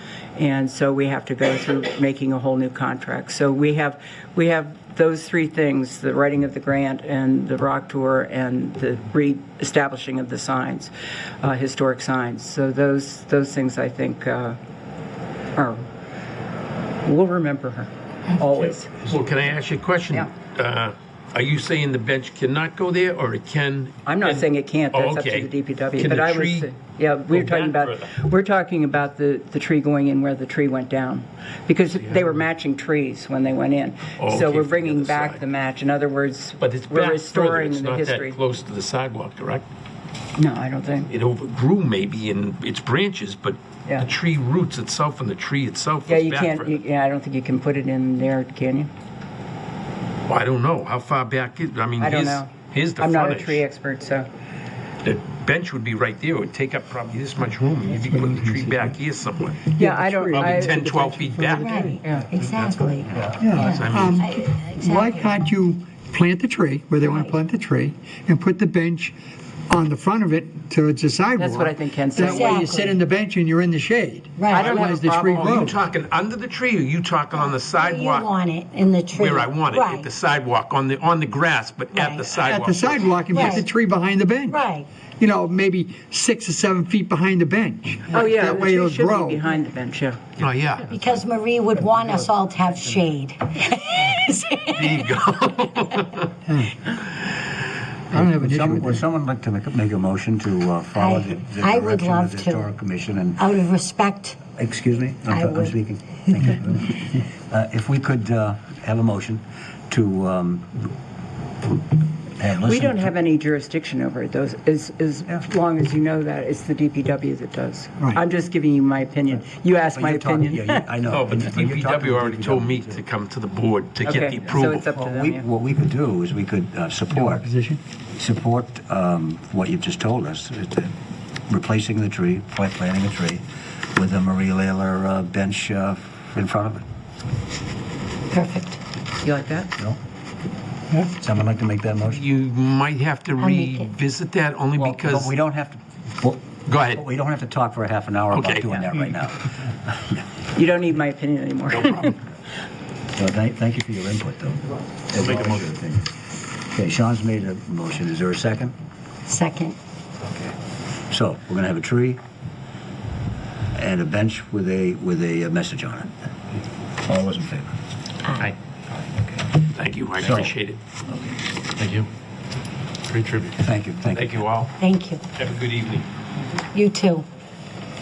and so we have to go through making a whole new contract. So we have, we have those three things, the writing of the grant and the rock tour and the re-establishing of the signs, uh, historic signs. So those, those things I think uh, are, we'll remember her, always. Well, can I ask you a question? Yeah. Uh, Are you saying the bench cannot go there, or it can? I'm not saying it can't, Oh, that's up okay. to the DPW, Can but the I was, tree yeah, we were go talking back about, further? we're talking about the, the tree going in where the tree went down, because they were matching trees when they went in. Oh, So okay, we're from the bringing other back side. the match, in other words, But it's we're back further, restoring it's the not history. that close to the sidewalk, correct? No, I don't think. It overgrew maybe in its branches, but Yeah. the tree roots itself and the tree itself Yeah, is you back can't, you- further. yeah, I don't think you can put it in there, can you? Well, I don't know, how far back is, I mean, I don't here's, know. here's the I'm not a tree frontage. expert, so, The bench would be right there, it would take up probably this much room, and you could put the tree back here somewhere, yeah, I don't, probably I, 10, 12 feet back. Right, Yeah. exactly. So I mean, Um, Why can't you plant the tree where they want to plant the tree and put the bench on the front of it towards the sidewalk? what I think Ken said. That way you sit in the bench and you're in the shade. Right. I don't have a Otherwise, the tree Are you grows. talking under the tree, or you talking on the Where Um, you sidewalk? want it, in the tree. Where I want it, at Right, the sidewalk, on the, on the grass, but at Right. the At At sidewalk. the sidewalk and put the Right. tree behind the bench. right. You know, maybe six or seven feet behind the bench. oh, yeah, the That way tree it'll should grow. be behind the bench, yeah. Oh, yeah. Because Marie would want us all to have shade. There you go. I don't have an Would issue some- with would that. someone like to make, make a motion to uh, follow the the I- I would direction love of the to. Historic Commission and, Out of respect, excuse me? I'm I t- I'm would. speaking. Thank you. Uh, If we could uh, have a motion to um, have We listen don't to- have any jurisdiction over it, those, as, as long as you know that, it's the DPW that does. Right. I'm just giving you my opinion. You asked but my you're talking- opinion. yeah, you- I know. No, Oh, but the you're talking DPW to already told me DPW. to come to the board to get Okay, the so it's up approval. to What we, them, yeah. what we could do is we could uh, support, Position? support um, what you've just told us, uh, replacing the tree, pla- planting a tree with a Marie Layler uh, bench uh, in front of it. perfect. You like that? No? Someone like to make that motion? You might have to I'll make it. revisit that only Well, because, but we don't have to, well, go ahead. we don't have to talk for a half an hour Okay. about doing that right now. You don't need my opinion anymore. So thank, thank you for your input, though. That's make a all I motion. should think. Okay, Sean's made a motion. Is there a second? Second, So we're gonna have a tree and a bench with a, with a message on it. All those in favor? Hi. Thank you, I appreciate it. Thank you. Great tribute. Thank you, thank you. Thank you all. thank you. Have a good evening. You too.